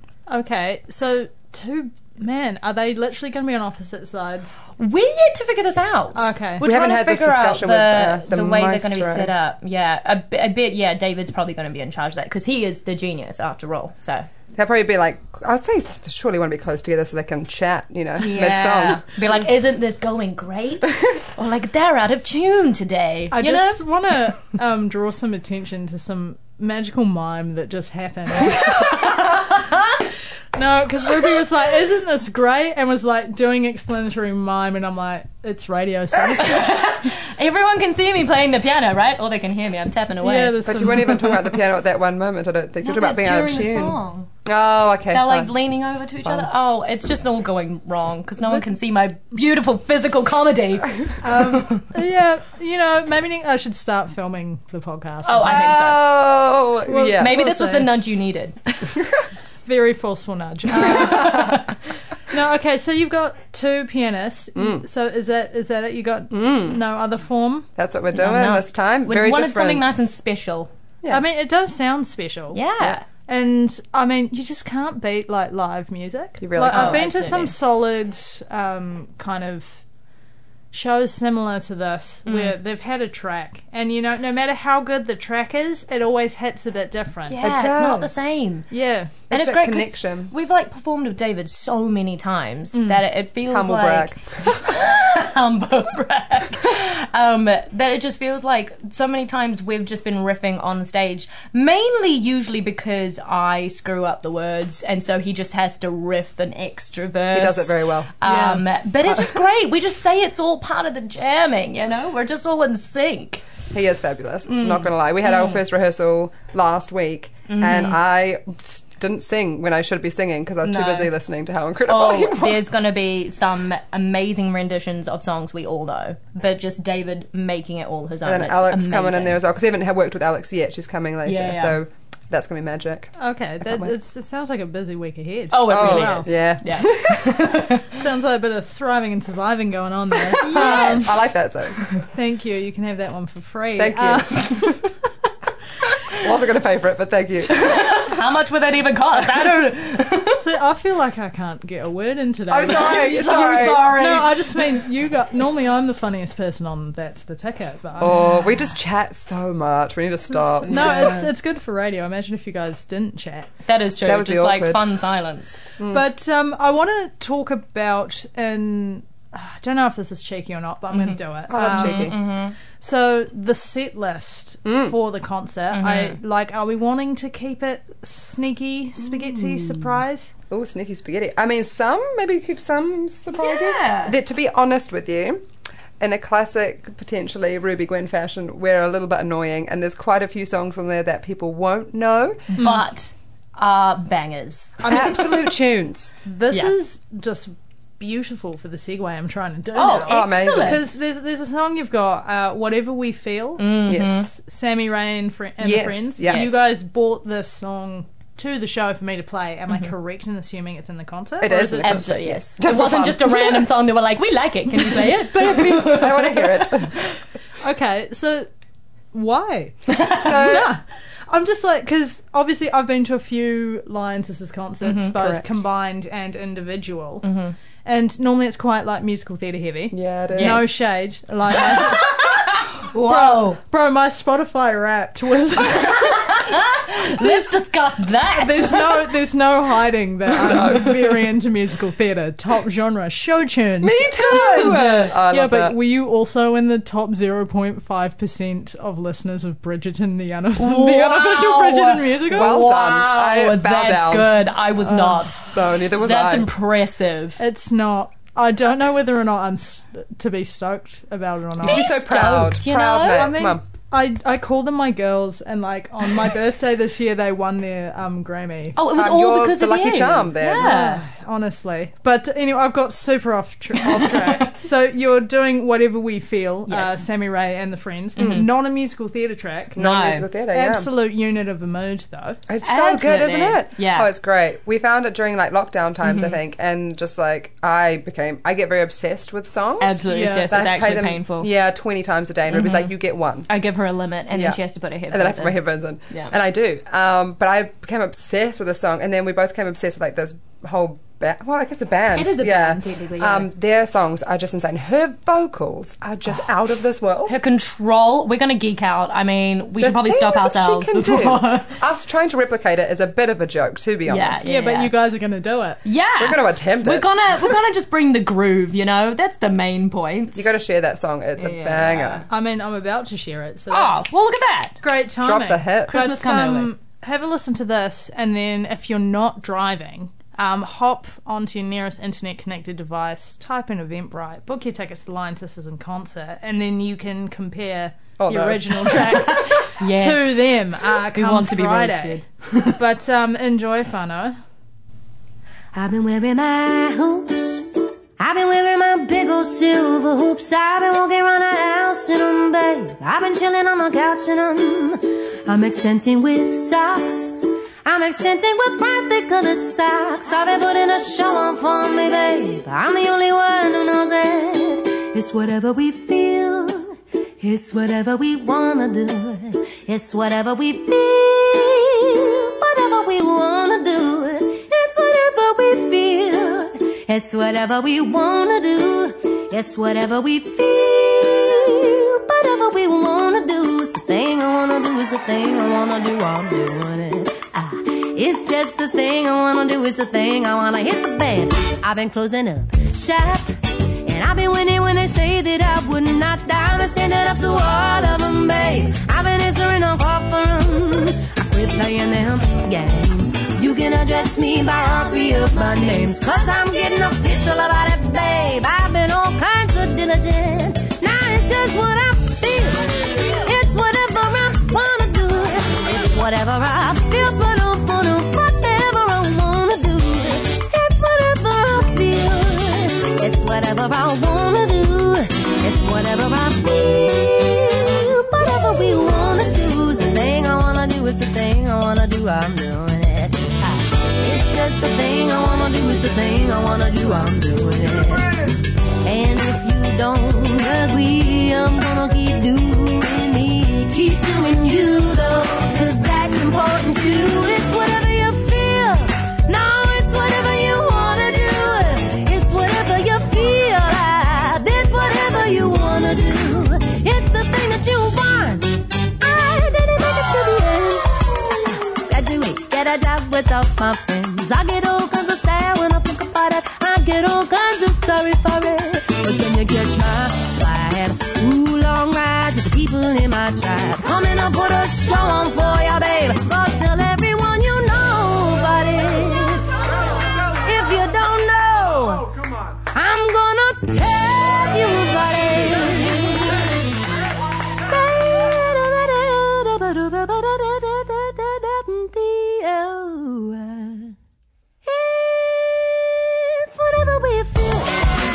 Okay, so two Man, are they literally going to be on opposite sides? We're yet to figure this out. Okay. We We're haven't trying to had this figure out discussion with uh, the- the way they're going to be maestro. set up. Yeah, I, be- I bet. Yeah, David's probably going to be in charge of that because he is the genius after all. So They'll probably be like, I'd say they surely want to be close together so they can chat, you know, mid song. be like, isn't this going great? or like, they're out of tune today. I you just know? want to um, draw some attention to some magical mime that just happened. no, because Ruby was like, "Isn't this great?" and was like doing explanatory mime, and I'm like, "It's radio." Sunset." everyone can see me playing the piano, right? Or they can hear me. I'm tapping away. yeah, there's But you some- weren't even talking about the piano at that one moment, I don't think. No, You're talking that's about during being out the of tune. song. Oh, okay. They're like fine. leaning over to each other. Oh, it's just all going wrong because no one can see my beautiful physical comedy. yeah, you know, maybe ne- I should start filming the podcast. Oh, I think so. Oh, yeah. Maybe we'll this was the see. nudge you needed. very forceful nudge. Uh, no, okay, so you've got two pianists. Mm. So is that is that it? You got no other form? That's what we're doing Oh, this time. Oh, We Very wanted different. something nice and special. Yeah. I mean, it does sound special. Yeah. And I mean, you just can't beat like live music. You really like, can't. I've been Oh, to some solid um, kind of shows similar to this Mm. where they've had a track, and you know, no matter how good the track is, it always hits a bit different. Yeah, it's not the does. same. Yeah. And It's it's, that great 'cause connection. Mm. We've like performed with David so many times that it, it feels Humble like brag. humble brag. Um, that it just feels like so many times we've just been riffing on stage, mainly usually because I screw up the words, and so he just has to riff an extra verse. He does it very well. Um, But it's just great. We just say it's all part of the jamming, you know? We're just all in sync. He is fabulous. Not Mm. gonna lie. We had our first rehearsal last week, and I s- didn't sing when I should be singing because I was too Mm-hmm. No. busy listening to how incredible he Oh, was. there's going to be some amazing renditions of songs we all know, but just David making it all his own. and then It's Alex coming in amazing. there as well because we haven't ha- worked with Alex yet. She's coming later, Yeah, Oh, yeah. so that's gonna be magic. Okay, that, it's, it sounds like a busy week ahead. Oh, it really wow. is. yeah. Yeah. sounds like a bit of thriving and surviving going on there. yes. I like that though. Thank you. You can have that one for free. Thank you. Uh, Wasn't gonna pay for it, but thank you. How much would that even cost? I don't so I feel like I can't get a word in today. I'm sorry. I'm sorry. sorry. No, I just mean you got. Normally, I'm the funniest person on That's the Ticket, but I'm, Oh, we just chat so much. We need to stop. no, it's it's good for radio. Imagine if you guys didn't chat. that is true. That would be just like awkward. fun silence. But um, I want to talk about and uh, I don't know if this is cheeky or not, but I'm going to do it. I love Um, cheeky. Mm-hmm. So the set list for the concert, I like. Are we wanting to keep it sneaky, spaghetti surprise? Oh, sneaky spaghetti. I mean, some maybe keep some surprising. Yeah. That, to be honest with you, in a classic, potentially Ruby Gwen fashion, we're a little bit annoying, and there's quite a few songs on there that people won't know. Hmm. But are bangers. Absolute tunes. This Yeah. is just beautiful for the segue I'm trying to do. Oh, now. Oh, amazing. excellent. Because there's there's a song you've got, uh, whatever we feel. Mm. Mm-hmm. Yes. Sammy Ray and, Fri and Yes, the friends. yes. You guys bought this song to the show for me to play. Am I correct in assuming it's in the concert? Mm-hmm. It Or is in the concert. Absolutely, yes. Just it for wasn't fun. just a random song. They were like, we like it. Can you play it? Play it, please. I want to hear it. Okay, so why? Nah. I'm just like because obviously I've been to a few Lion Sisters concerts, both Mm-hmm, Correct. Mm-hmm. combined and individual, and normally it's quite like musical theatre heavy. Yeah, it is. No Yes. shade, like I- Whoa. bro, my Spotify Wrapped was Let's discuss that. there's no there's no hiding that I'm very into musical theatre, top genre, show tunes. Me too. I love yeah, but that. were you also in the top 0.5% of listeners of Bridgerton, the, unof- the Wow. unofficial Bridgerton musical? Well wow, done. I bow that's down. good. I was not. no, neither was That's I. impressive. it's not. I don't know whether or not I'm s to be stoked about it or not. Be so proud. stoked, you proud, know? mate. I I mean, Come on. I, I call them my girls, and like on my birthday this year, they won their um, Grammy. Oh, it was Um, all you're because the of lucky you. charm there. Yeah. honestly. But anyway, I've got super off, tr- off track. so you're doing whatever we feel, uh, Yes. Mm-hmm. Sammy Ray and the Friends, not a musical theatre track. Non-musical theatre, yeah. Absolute unit of a mood, though. It's so good, isn't Absolutely. it? Yeah. Mm-hmm. Oh, it's great. We found it during like lockdown times, I think, and just like I became, I get very obsessed with songs. Absolutely, Yeah. yeah, it's So I have to play actually them, painful. Mm-hmm. Yeah, twenty times a day, and Ruby's like, "You get one." I give her a limit, and Yeah. then she has to put her headphones and then I put my in. headphones in. Yeah. And I do. Um, but I became obsessed with this song, and then we both became obsessed with like this whole band. Well, I guess a band. It is a yeah. band, technically, yeah. Um, their songs are just insane. Her vocals are just out of this world. Oh. Her control. We're gonna geek out. I mean, we should probably The stop things that she ourselves can do. before. Us trying to replicate it is a bit of a joke, to be Yeah, honest. Yeah, but you guys are going to do it. Yeah, We're gonna attempt We're it. gonna we're gonna just bring the groove. You know, that's the main point. You got to share that song. It's a Yeah. banger. I mean, I'm about to share it, so oh, that's well, look at that. great timing. the hit. But, Christmas come early. um, have a listen to this, and then if you're not driving, um, hop onto your nearest internet connected device, type in Eventbrite, book your tickets to the Lion Sisters in concert, and then you can compare Oh, the no. original track Yes. to them. Uh, We come want to be Friday. roasted. but um, enjoy, Fano. I've been wearing my hoops. I've been wearing my big old silver hoops. I've been walking around the house in 'em, babe. I've been chilling on the couch in 'em. I'm accenting with socks. I'm accenting with brightly colored socks. I've been putting a show on for me, babe. I'm the only one who knows it. It's whatever we feel. It's whatever we wanna do. It's whatever we feel. Whatever we wanna do. It's whatever we feel. It's whatever we wanna do. It's whatever we feel. Whatever we wanna do. It's the thing I wanna do. It's the thing I wanna do. I'm doing it. Ah, it's just the thing I wanna do. It's the thing I wanna hit the bed. I've been closing up shop. And I've been winning when they say that I would not. I've been standing up to all of them, babe. I've been answering off offers. I quit playing them games. You can address me by all three of my names. Cause I'm getting official about it, babe. I've been all kinds of diligent. Now it's just what I feel. It's whatever I wanna do. It's whatever I feel, but I wanna, whatever I wanna do. It's whatever I feel. It's whatever I wanna do. It's whatever I feel. Whatever we wanna do. It's the thing I wanna do. It's the thing I wanna do. I'm doing it. It's just the thing I wanna do. It's the thing I wanna do. I'm doing it. And if you don't agree, I'm gonna keep doing me, keep doing you though, cause that's important too. It's whatever you feel. No, it's whatever you wanna do. It's whatever you feel. Ah, That's whatever you wanna do. It's the thing that you want. I did it make it to the end graduate, get a job with all my friends. I get all kinds of sad when I think about it. I get all kinds of sorry for it. But then you catch my vibe. Ooh, long rides with the people in my tribe. Come and I'll put a show on for ya, babe. Go tell everyone you know about it. If you don't know, I'm gonna tell you about it. It's whatever we feel.